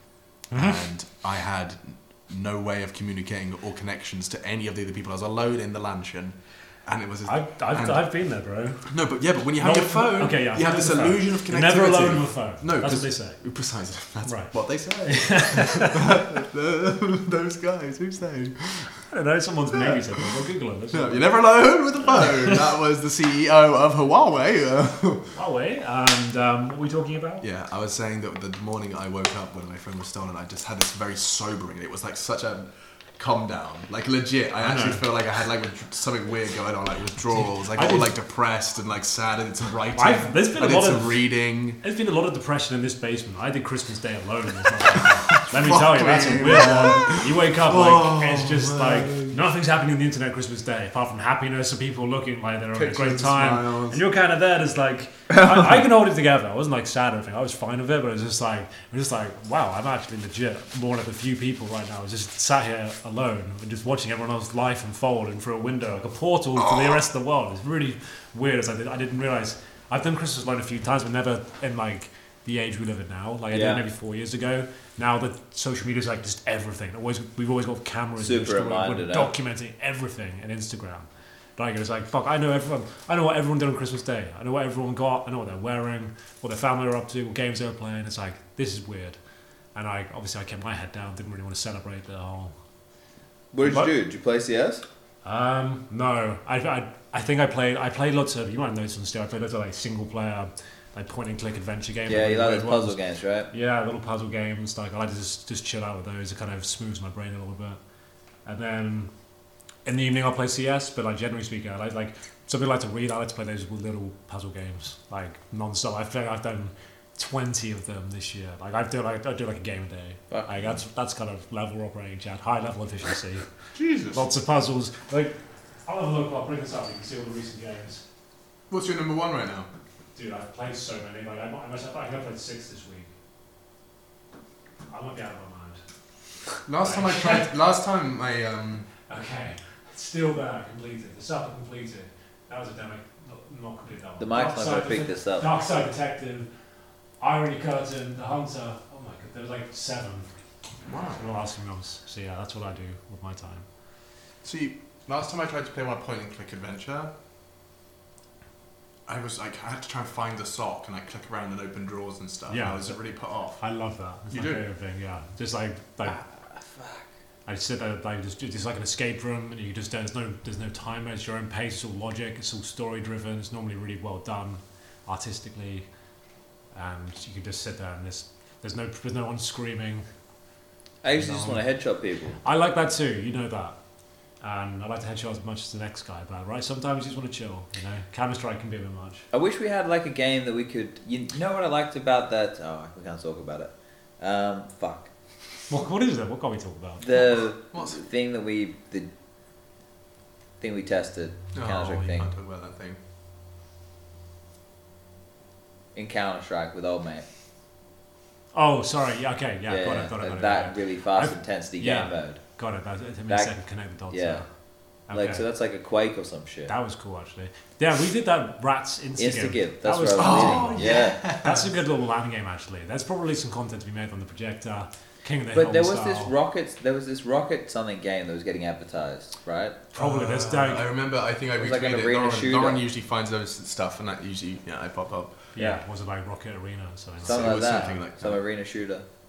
Mm-hmm. and I had no way of communicating or connections to any of the other people. I was alone in the mansion, and it was. I've, I've, and- I've been there, bro. no, but yeah, but when you have Not- your phone, okay, yeah, you have not this the phone. illusion of You're connectivity. never alone with a phone. No, That's what they because- say. Precisely. That's Right. what they say. Those guys, who say? I don't know, someone's maybe said that. Well, Google it. Let's- No, you're never alone with a phone. that was the CEO of Huawei. Oh, wait. And um, what were we talking about? yeah, I was saying that the morning I woke up when my phone was stolen, I just had this very sobering. It was like such a calm down. Like legit, I actually know. felt like I had like withdraw- something weird going on, like withdrawals. I got did- like depressed and like sad and some writing. I've- there's been I a did lot some of- reading. There's been a lot of depression in this basement. I did Christmas Day alone. and it's not like that. Let me tell you, that's a Fuck weird me, one. You wake up like it's just Oh, like nothing's happening on the internet Christmas Day apart from happiness and people looking like they're having a Pictures great and time. smiles. And you're kind of there, just like I, I can hold it together. I wasn't like sad or anything. I was fine with it, but it was just like I'm just like wow, I'm actually legit one of the few people right now who's just sat here alone and just watching everyone else's life unfold and through a window like a portal to the rest of the world. It's really weird. It's like I didn't realize I've done Christmas alone a few times, but never in like the age we live in now. Like I did Yeah. it maybe four years ago. Now that social media is like just everything. Always we've always got cameras. Super We're- we're, reminded, eh? documenting everything in Instagram. Like it's like fuck. I know everyone. I know what everyone did on Christmas Day. I know what everyone got. I know what they're wearing, what their family are up to, what games they're playing. It's like this is weird. And I obviously I kept my head down. Didn't really want to celebrate the whole. What did But- you do? Did you play CS? Um, no, I, I, I think I played I played lots of you might know some still. I played lots of like single player, like point and click adventure games. Yeah, you like Weird those ones. puzzle games, right? Yeah, little puzzle games. Like I like to just, just chill out with those. It kind of smooths my brain a little bit. And then in the evening I'll play CS, but like generally speaking, I like like something I like to read. I like to play those little puzzle games like non-stop. I've played, I've done twenty of them this year. Like I do like I do like a game a day. Fuck. Like that's that's kind of level we're operating chat, high level efficiency, Jesus. lots of puzzles. Like I'll have a look. I'll bring this up. You can see all the recent games. What's your number one right now? Dude, I've played so many. Like I, might- I must- I think I played six this week. I might be out of my mind. Last time I tried. Last time I um. Okay, still there, completed. The supper completed. That was a demo, not, not complete that one. The mic's not Dark going Side to pick Detec- this up. Dark Side Detective, Irony Curtain, The Hunter. Oh my god, there was like seven Wow. in the last few months. So yeah, that's what I do with my time. See, last time I tried to play my point and click adventure, I was like, I had to try and find the sock and I click around and open drawers and stuff. Yeah. I was really put off. I love that. It's You my do? favorite thing. Yeah, just like like. I sit there like just it's like an escape room, and you just there's no there's no timer. It's your own pace. It's all logic. It's all story driven. It's normally really well done, artistically, and you can just sit there and there's there's no there's no one screaming. I usually just want to headshot people. I like that too. You know that. And I like to headshot as much as the next guy, but right, sometimes you just want to chill. You know, Counter Strike can be a bit much. I wish we had like a game that we could. You know what I liked about that? Oh, we can't talk about it. Um, fuck. What, what is it? What can we talk about? The What's- thing that we the thing we tested the Oh, Counter Strike you thing can't talk about that thing. in Counter Strike with old mate. Oh, sorry. Yeah, okay. Yeah, got it. Got it. Got it. that Got it. really fast I've- intensity yeah. game mode. Got it. That, it took me a That- second to connect the dots. yeah. there. Like Okay. so, that's like a Quake or some shit. That was cool, actually. Yeah, we did that rats Instagram. Insta give. That's that was, where I was Oh, leading. yeah. yeah. that's a good little land game, actually. There's probably some content to be made on the projector. King of the But Hill there was style. this rocket. There was this rocket something game that was getting advertised, right? Probably there's Uh, I like remember. I think I It was like an retweeted it. arena Lauren, shooter. Lauren usually finds those stuff, and that usually yeah, I pop up. yeah, was it like Rocket Arena or something? Something it like was that. something like Some that. arena shooter.